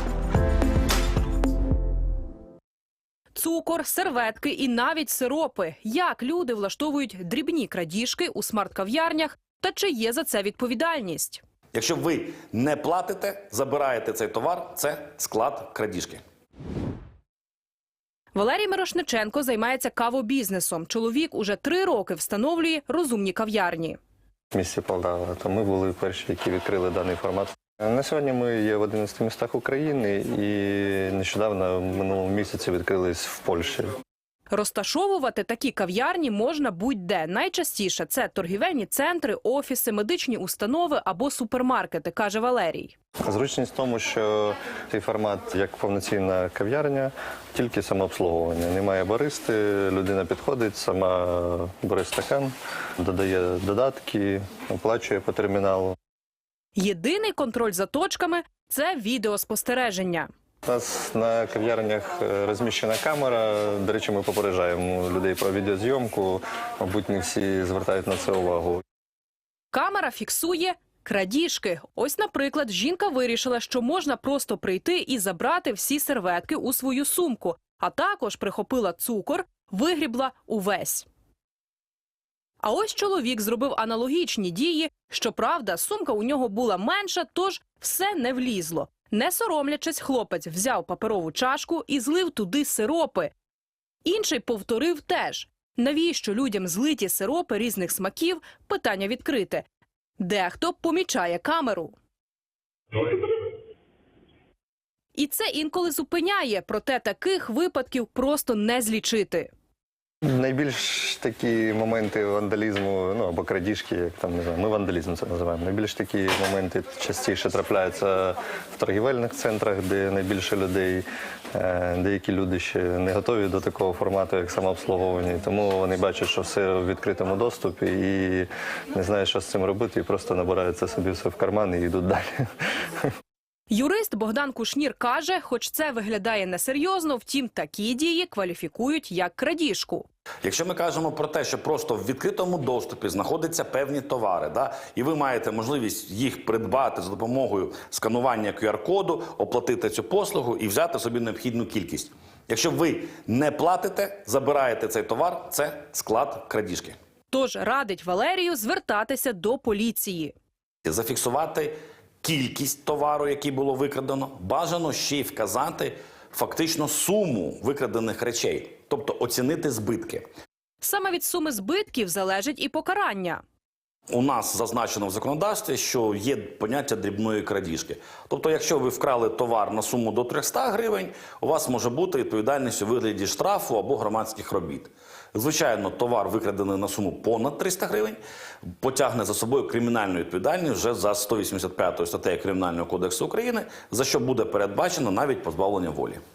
Цукор, серветки і навіть сиропи. Як люди влаштовують дрібні крадіжки у смарт-кав'ярнях та чи є за це відповідальність? Якщо ви не платите, забираєте цей товар, це склад крадіжки. Валерій Мирошниченко займається кавобізнесом. Чоловік уже три роки встановлює розумні кав'ярні. в місті Полтава, то ми були перші, які відкрили даний формат. На сьогодні ми є в 11 містах України і нещодавно в минулому місяці відкрились в Польщі. Розташовувати такі кав'ярні можна будь-де. Найчастіше це торгівельні центри, офіси, медичні установи або супермаркети, каже Валерій. Зручність в тому, що цей формат як повноцінна кав'ярня, тільки самообслуговування. Немає баристи, людина підходить, сама бере стакан, додає додатки, оплачує по терміналу. Єдиний контроль за точками це відеоспостереження. У нас на кав'ярнях е, розміщена камера. До речі, ми попереджаємо людей про відеозйомку. Мабуть, не всі звертають на це увагу. Камера фіксує крадіжки. Ось, наприклад, жінка вирішила, що можна просто прийти і забрати всі серветки у свою сумку, а також прихопила цукор, вигрібла увесь. А ось чоловік зробив аналогічні дії. Щоправда, сумка у нього була менша, тож все не влізло. Не соромлячись, хлопець взяв паперову чашку і злив туди сиропи. Інший повторив теж. Навіщо людям злиті сиропи різних смаків? Питання відкрите. Дехто помічає камеру. І це інколи зупиняє, проте таких випадків просто не злічити. Найбільш такі моменти вандалізму, ну або крадіжки, як там не знаю, ми вандалізм це називаємо. Найбільш такі моменти частіше трапляються в торгівельних центрах, де найбільше людей. Е, Деякі люди ще не готові до такого формату, як самообслуговування, тому вони бачать, що все в відкритому доступі і не знають, що з цим робити, і просто набирають це собі все в карман і йдуть далі. Юрист Богдан Кушнір каже, хоч це виглядає несерйозно, втім такі дії кваліфікують як крадіжку. Якщо ми кажемо про те, що просто в відкритому доступі знаходяться певні товари, да, і ви маєте можливість їх придбати за допомогою сканування QR-коду, оплатити цю послугу і взяти собі необхідну кількість. Якщо ви не платите, забираєте цей товар, це склад крадіжки. Тож радить Валерію звертатися до поліції. Зафіксувати кількість товару, який було викрадено, бажано ще й вказати фактично суму викрадених речей, тобто оцінити збитки. Саме від суми збитків залежить і покарання. У нас зазначено в законодавстві, що є поняття дрібної крадіжки. Тобто, якщо ви вкрали товар на суму до 300 гривень, у вас може бути відповідальність у вигляді штрафу або громадських робіт. Звичайно, товар викрадений на суму понад 300 гривень, потягне за собою кримінальну відповідальність вже за 185 статтею Кримінального кодексу України, за що буде передбачено навіть позбавлення волі.